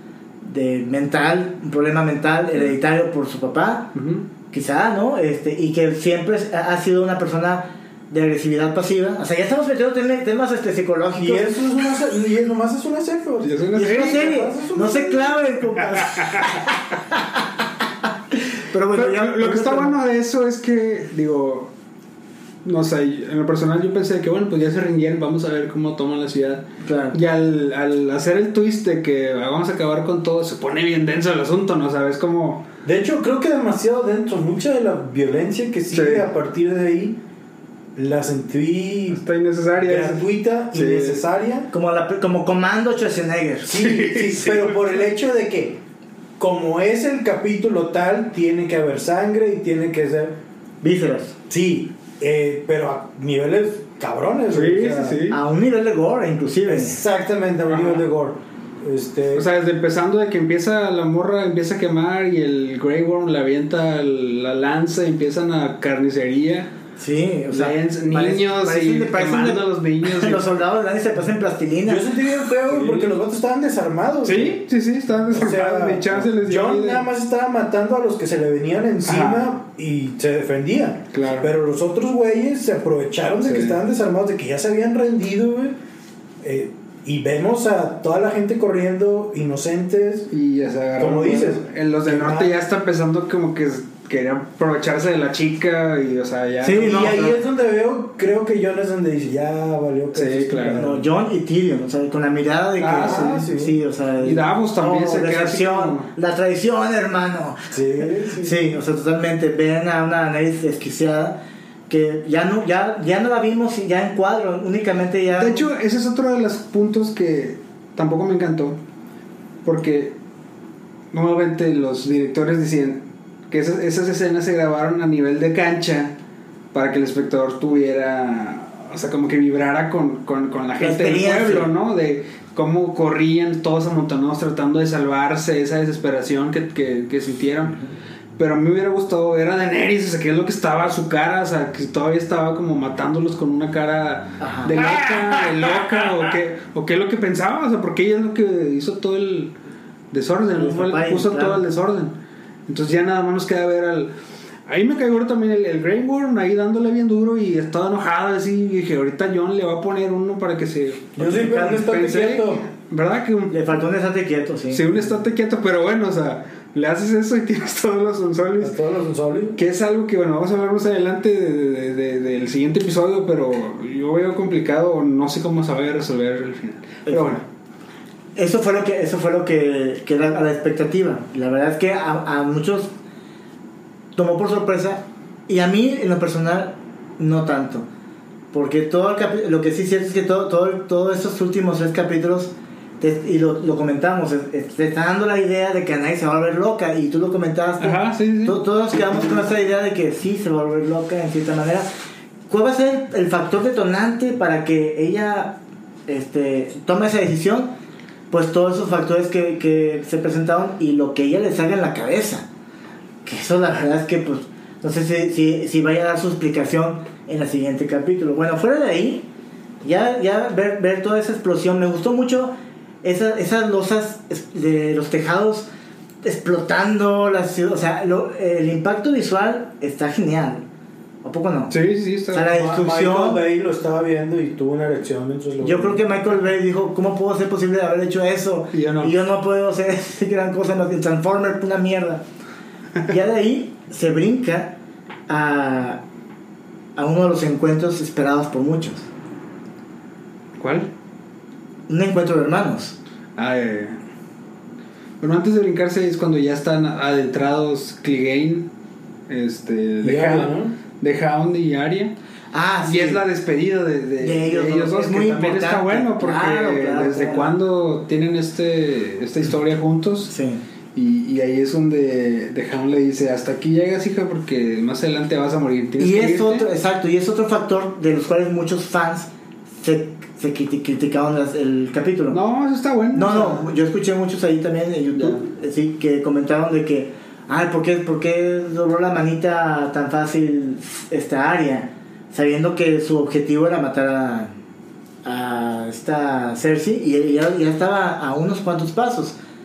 de mental, un problema mental hereditario por su papá Ujú. quizá, ¿no? Este, y que siempre ha ha sido una persona de agresividad pasiva. O sea, ya estamos metiendo tem- temas este, Y psicológicos. eso es una se- y es- nomás es una serie. güey. Y es una Y es una serie. serie. capaz, es una No se serie. claven, compadre. Pero bueno, Pero ya- lo que está pero- bueno de eso es que, digo, no sé, en lo personal yo pensé que, bueno, pues ya se rindieron, vamos a ver cómo toman la ciudad. Claro. Y al, al hacer el twist de que ah, vamos a acabar con todo, se pone bien denso el asunto, ¿no? Sabes como... De hecho, creo que demasiado dentro. Mucha de la violencia que sigue Sí. a partir de ahí la sentí Está innecesaria. gratuita, Sí. innecesaria. Como, la, pe- como Comando Schwarzenegger. Sí, sí, pero por el hecho de que, como es el capítulo tal, tiene que haber sangre y tiene que ser. Vísceras. Sí, eh, pero a niveles cabrones. güey, Sí, o sea, sí, sí. A un nivel de gore, inclusive. Exactamente, a un nivel de gore. Este, O sea, desde empezando de que empieza la morra, empieza a quemar y el Grey Worm le avienta la lanza y empiezan a carnicería. Sí, o sea. Lance, parece- niños parecen y de- parecen quemando de- a los niños. Los soldados de nadie se pasan plastilina. yo sentí bien feo güey, Sí. porque los vatos estaban desarmados. güey. Sí, sí, sí, estaban O sea, desarmados. Ni chance les dio John vida. nada más estaba matando a los que se le venían encima Ajá. y se defendía. Claro. Pero los otros güeyes se aprovecharon de Sí. que estaban desarmados, de que ya se habían rendido, güey. Eh, y vemos a toda la gente corriendo, inocentes. Y ya se agarraron. Como dices, En los del quemar. norte ya está empezando como que s- querían aprovecharse de la chica y, o sea, ya. Sí, y no, ahí claro. es donde veo, creo que John es donde dice, ya valió que Sí, esto claro. está No, mal". John y Tyrion, o sea, con la mirada de que. Ah, sí, sí. sí, o sea. Y Davos también no, se queda así decepción, como- La traición, hermano. Sí, sí. Sí, o sea, totalmente. Ven a una nariz desquiciada que ya no, ya, ya no la vimos y ya en cuadro, únicamente ya. De hecho, ese es otro de los puntos que tampoco me encantó. Porque nuevamente los directores decían que esas, esas escenas se grabaron a nivel de cancha para que el espectador tuviera, o sea, como que vibrara con, con, con la gente del experiencia. pueblo, ¿no? De cómo corrían todos amontonados tratando de salvarse, esa desesperación que, que, que sintieron. Pero a mí me hubiera gustado ver a Daenerys, o sea, que es lo que estaba a su cara, o sea, que todavía estaba como matándolos con una cara Ajá. de loca, de loca, o qué, o qué es lo que pensaba, o sea, porque ella es lo que hizo todo el desorden, El fue la que despapalle, puso claro. todo el desorden. Entonces ya nada más nos queda ver al... Ahí me cayó también el, el Grey Worm, ahí dándole bien duro y estaba enojado así, y dije, ahorita John le va a poner uno para que se... Yo sí, pero no está Pensé- quieto. ¿Verdad que un Le faltó un estate quieto, sí. Sí, un estate quieto, pero bueno, o sea, le haces eso y tienes todos los A sonsoles. todos los unsables. Que es algo que, bueno, vamos a hablar más adelante de- de- de- del siguiente episodio, pero yo veo complicado, no sé cómo saber resolver el final. Pero bueno, Eso fue lo que, eso fue lo que, que era a la expectativa. La verdad es que a, a muchos tomó por sorpresa y a mí en lo personal no tanto. Porque todo el capi- lo que sí es cierto es que todo, todo, todos estos últimos tres capítulos, te- y lo, lo comentamos, es- es- te está dando la idea de que Anaí se va a volver loca y tú lo comentaste. ajá, sí, sí. To- Todos quedamos con esa idea de que sí, se va a volver loca en cierta manera. ¿Cuál va a ser el factor detonante para que ella este, tome esa decisión? Pues todos esos factores que, que se presentaron y lo que ella le salga en la cabeza. Que eso la verdad es que pues no sé si, si, si vaya a dar su explicación en el siguiente capítulo. Bueno, fuera de ahí, ya, ya ver, ver toda esa explosión, me gustó mucho esa- esas losas es- de los tejados explotando la ciudad. O sea, lo- el impacto visual está genial. ¿A poco no? Sí, sí, O está. sea, la Ma- Michael destrucción. Bay lo estaba viendo y tuvo una erección mientras lo Yo creo veía. que Michael Bay dijo, ¿cómo puedo ser posible de haber hecho eso? Y yo no. Y yo no puedo hacer gran cosa más que Transformer, una mierda. Ya de ahí se brinca a, a uno de los encuentros esperados por muchos. ¿Cuál? Un encuentro de hermanos. Ah, eh. Bueno, antes de brincarse es cuando ya están adentrados Clegane, este, de, Y Arya, Hound, ¿no? de Hound y Arya. Ah, sí. Y es la despedida de, de- De ellos de dos, ellos dos, es que muy también está importante. bueno porque Claro, claro, desde claro. cuando tienen este esta historia juntos Sí. y, y ahí es donde de Hound le dice hasta aquí llegas hija porque más adelante vas a morir tienes Y que es irte". otro, exacto, y es otro factor de los cuales muchos fans se, se criti- criticaron las- el capítulo. no eso está bueno no, o sea, no, yo escuché muchos ahí también en YouTube, eh, sí, que comentaron de que, ay, ¿por qué, por qué dobló la manita tan fácil esta área? Sabiendo que su objetivo era matar a, a esta Cersei y ya, ya estaba a unos cuantos pasos.